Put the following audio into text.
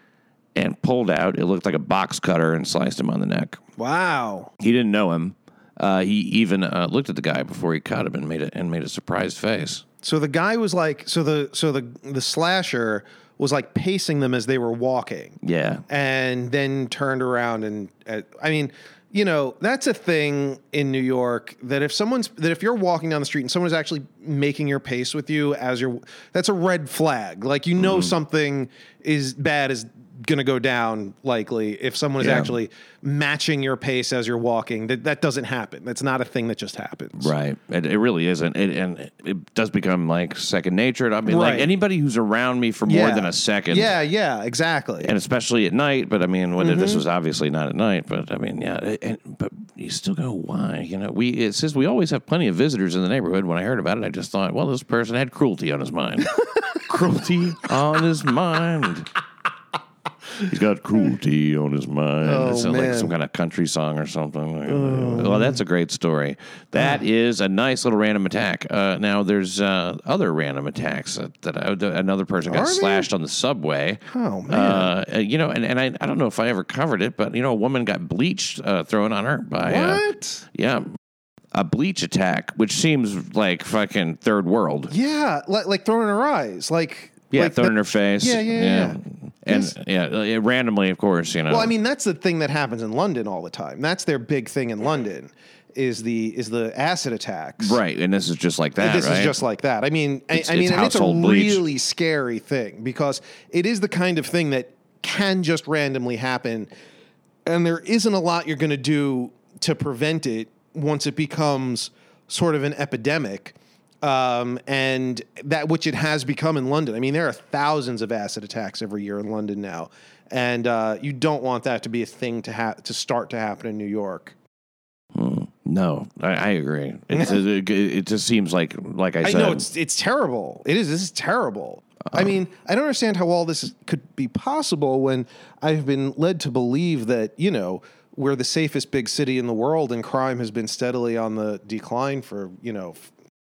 and pulled out. It looked like a box cutter and sliced him on the neck. Wow. He didn't know him. Uh, he even uh, looked at the guy before he cut him and made a, and made a surprised face. So the guy was like, so the so the the slasher was like pacing them as they were walking, Yeah. and then turned around and uh, I mean, you know, that's a thing in New York that if someone's that if you're walking down the street and someone's actually making your pace with you as you're, that's a red flag. Like you Mm-hmm. know something is bad is gonna go down likely if someone is Yeah. actually matching your pace as you're walking. That that doesn't happen. That's not a thing that just happens. Right. It, it really isn't. It, and it does become like second nature. I mean, Right. like anybody who's around me for more Yeah. than a second. Yeah, yeah, Mm-hmm. exactly. and especially at night. But I mean, whether this was obviously not at night, but I mean, yeah. it- And, but you still go, why? You know, we it says we always have plenty of visitors in the neighborhood. When I heard about it, I just thought, well, this person had cruelty on his mind. cruelty on his mind. He's got cruelty on his mind. Oh, it sounds like man. Oh. some kind of country song or something. well, that's a great story. That is a nice little random attack. Uh, now, there's uh, other random attacks that, that I, another person got Are there? slashed on the subway. Oh, man. Uh, you know, and, and I, I don't know if I ever covered it, but you know, a woman got bleached uh, thrown on her by uh, What? yeah, a bleach attack, which seems like fucking third world. Yeah, like like throwing her eyes, like Yeah, like thrown the- in her face. Yeah, yeah, yeah. And Yes. yeah, uh, randomly, of course, you know. Well, I mean, that's the thing that happens in London all the time. That's their big thing in London is the is the acid attacks. right, and this is just like that. This right? is just like that. I mean, I, It's- I mean, it's and it's a household bleach. really scary thing because it is the kind of thing that can just randomly happen, and there isn't a lot you're going to do to prevent it once it becomes sort of an epidemic. Um, and that which it has become in London. I mean, there are thousands of acid attacks every year in London now, and uh, you don't want that to be a thing to ha- to start to happen in New York. no, I, I agree. It's, it, it just seems like, like I I said, know it's it's terrible. It is. This is terrible. I mean, I don't understand how all this is, could be possible when I've been led to believe that you know we're the safest big city in the world, and crime has been steadily on the decline for you know. f-